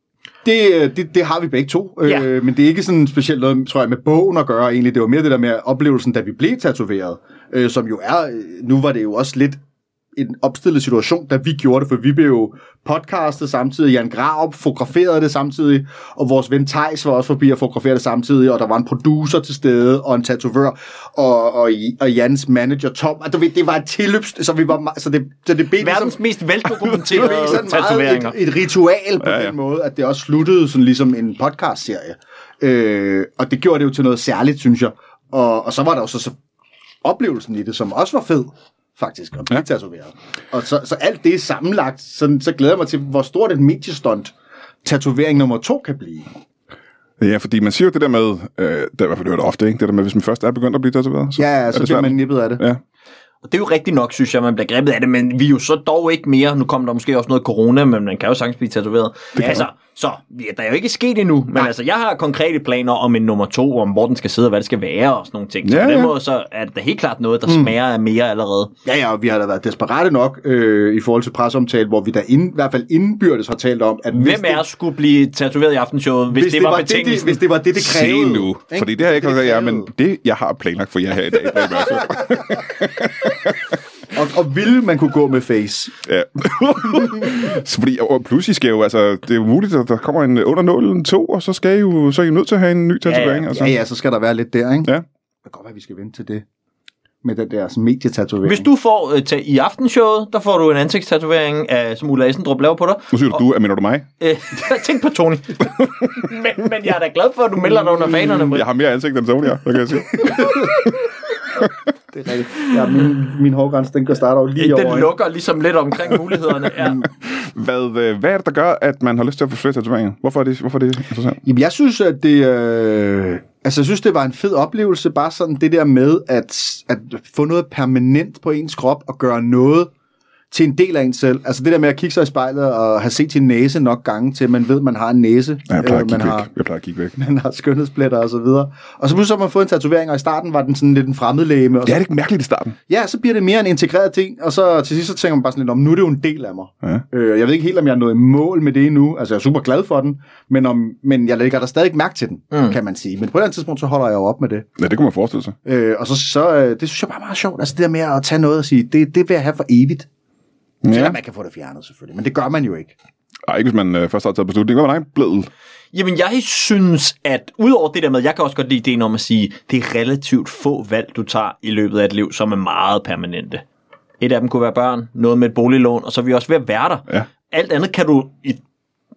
Det, øh, det, det har vi begge to, Ja. øh, men det er ikke sådan specielt noget, tror jeg, med bogen at gøre egentlig. Det var mere det der med oplevelsen, da vi blev tatoveret, øh, som jo er, øh, nu var det jo også lidt en opstillet situation, da vi gjorde det, for vi blev jo podcastet samtidig, Jan Graup fotograferede det samtidig, og vores ven Tejs var også forbi og fotograferede det samtidig, og der var en producer til stede, og en tatovør, og, og, og Jans manager Tom, og du ved, det var et tilløbs, så, vi var, me- så det, så det blev ligesom- Verdens mest det var veldokumenterede sådan meget tatoveringer. et, et ritual Ja, på ja, ja. ja. den måde, at det også sluttede sådan ligesom en podcast-serie. Øh, og det gjorde det jo til noget særligt, synes jeg. Og, og så var der jo så, så oplevelsen i det, som også var fed, faktisk, at blive Ja. ja. tatoveret. Og så, så alt det sammenlagt, så, så glæder jeg mig til, hvor stort et mediestunt tatovering nummer to kan blive. Ja, fordi man siger jo det der med... Øh, det har jeg i hvert fald hørt ofte, ikke? Det der med, hvis man først er begyndt at blive tatoveret, så Ja, er ja, så det bliver svært. man nippet af det. Ja. Og det er jo rigtigt nok, synes jeg, man bliver grebet af det, men vi er jo så dog ikke mere. Nu kom der måske også noget corona, men man kan jo sagtens blive tatoveret. Altså, så ja, der er jo ikke sket endnu, men altså, jeg har konkrete planer om en nummer to, om hvor den skal sidde, og hvad det skal være og sådan nogle ting. Så Ja, på den ja. måde, så er det da helt klart noget, der smager af mere allerede. Ja, ja, og vi har da været desperate nok øh, i forhold til presseomtale, hvor vi da ind, i hvert fald indbyrdes har talt om, at hvis Hvem det- er skulle blive tatoveret i aftenshowet, hvis, hvis det, var, var det, det, betingelsen? hvis det var det, det Se krævede. nu. ikke? Fordi det har jeg ikke Det sagt, ja, krævede. men det, jeg har planlagt for jer her i dag. Det er i hvert fald- Og, og ville man kunne gå med face? Ja. så fordi, og pludselig skal jo, altså, det er jo muligt, at der kommer en under nålen to, og så skal I jo, så er I jo nødt til at have en ny tatovering. ja. altså. Ja, ja, så skal der være lidt der, ikke? Ja. Det kan godt være, vi skal vente til det. med den der sådan, medietatovering. Hvis du får øh, til, i aftenshowet, der får du en ansigtstatovering, af, som Ulla Essendrup laver på dig. Nu siger du, du, mener du mig? Øh, tænk på Tony. men, men jeg er da glad for, at du melder dig under fanerne. Britt. Jeg har mere ansigt end Sonja, der kan jeg sige. Det er rigtigt. Ja, min, min hårgrænse, den kan starte over lige over. Den lukker ligesom lidt omkring mulighederne. Ja. Hvad, øh, hvad er det, der gør, at man har lyst til at få flere tatoveringer? Hvorfor er det, hvorfor er det interessant? Jamen, jeg synes, at det... Øh, altså, jeg synes, det var en fed oplevelse, bare sådan det der med at, at få noget permanent på ens krop og gøre noget til en del af en selv. Altså det der med at kigge sig i spejlet og have set sin næse nok gange til, man ved, man har en næse. øh, Ja, jeg plejer at man, kigge har, væk. Jeg plejer at kigge væk. man har skønhedspletter og så videre. Og så pludselig har man fået en tatovering, og i starten var den sådan lidt en fremmedlæme. Og Ja, så, det er ikke mærkeligt i starten. ja, så bliver det mere en integreret ting, og så til sidst så tænker man bare sådan lidt, om nu er det jo en del af mig. Ja. Øh, jeg ved ikke helt, om jeg er nået i mål med det endnu. Altså, jeg er super glad for den, men, om, men jeg lægger der stadig mærke til den, mm. kan man sige. Men på et eller andet tidspunkt, så holder jeg jo op med det. Ja, det kunne man forestille sig. Øh, og så, så øh, det synes jeg bare er meget sjovt. Altså, det der med at tage noget og sige, det, det vil jeg have for evigt. Ja. Selvom man kan få det fjernet, selvfølgelig. Men det gør man jo ikke. Ej, ikke hvis man øh, først har taget beslutningen. Hvad var dig blevet? Jamen, jeg synes, at udover det der med, jeg kan også godt lide ideen om at sige, det er relativt få valg, du tager i løbet af et liv, som er meget permanente. Et af dem kunne være børn, noget med et boliglån, og så er vi også ved at være der. Ja. Alt andet kan du i